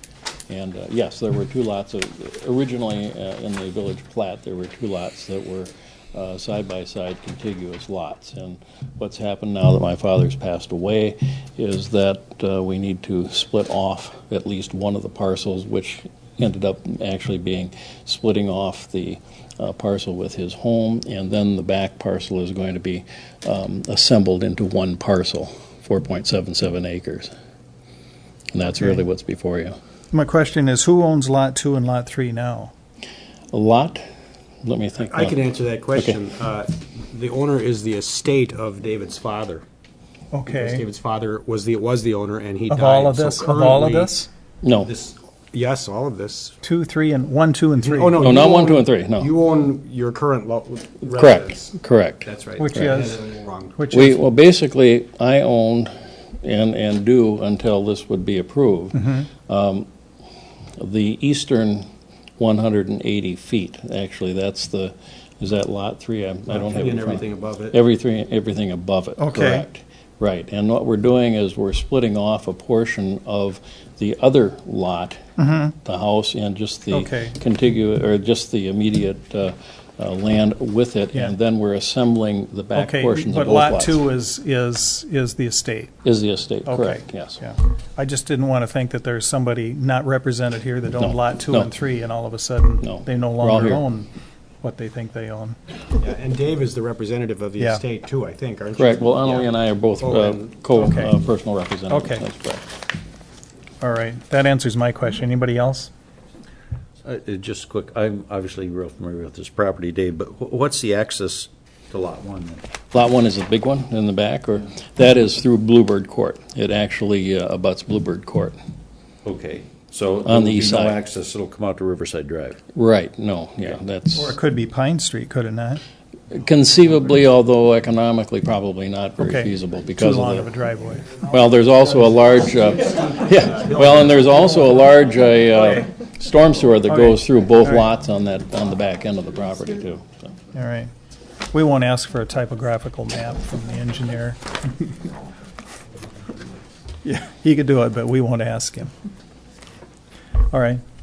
And uh, yes, there were two lots of, originally uh, in the village plat, there were two lots that were uh, side-by-side contiguous lots. And what's happened now that my father's passed away is that uh, we need to split off at least one of the parcels, which ended up actually being splitting off the uh, parcel with his home, and then the back parcel is going to be um, assembled into one parcel, 4.77 acres. And that's really what's before you. My question is, who owns Lot 2 and Lot 3 now? A lot, let me think. I can now. answer that question. Uh, The owner is the estate of David's father. Because Okay, David's father was the, was the owner, and he died. of all of So this, of all of currently, this? No, this- yes, all of this. 2, 3, and 1, 2, and 3? Oh, no. No, not you one, own- two, and three, no. You own your current lo- relatives. correct, correct. That's right. Which I had is- it wrong. Which We, is, well, basically, I owned and, and do until this would be approved, Mm-hmm. um, the eastern 180 feet. Actually, that's the, is that lot three? I I don't have it in And front of- everything above it. Everything, everything above it. Okay. Correct. Right, and what we're doing is we're splitting off a portion of the other lot, the house and just the Mm-hmm. Okay. contiguous, or just the immediate uh, uh, land with it, Yeah. and then we're assembling the back okay, portions of but both lots. Lot 2 is, is, is the estate? Is the estate, Okay. correct, yes. Yeah. I just didn't want to think that there's somebody not represented here that owned No, Lot 2 no. and 3, and all of a sudden, No, they no we're all longer here. own what they think they own. Yeah, And Dave is the representative of the Yeah. estate too, I think, aren't you? Correct, well, Annalee and I are both Oh, uh, and- co, Okay. uh, personal representatives. Okay. That's correct. All right, that answers my question. Anybody else? Uh, uh, Just quick, I'm obviously real familiar with this property, Dave, but wh- what's the access to Lot 1 then? Lot one is the big one in the back, or, that is through Bluebird Court. It actually uh, abuts Bluebird Court. Okay, On so. the there'll be east No side. access, it'll come out to Riverside Drive. Right, no, Or yeah, it that's could be Pine Street, could it not? conceivably, although economically probably not very Okay. feasible Too because long of of a the, driveway. well, there's also a large, uh, yeah, well, and there's also a large uh, uh, storm sewer that goes through both lots on that, on the back end of the property too. so. All right. We won't ask for a typographical map from the engineer. Yeah, he could do it, but we won't ask him. All right.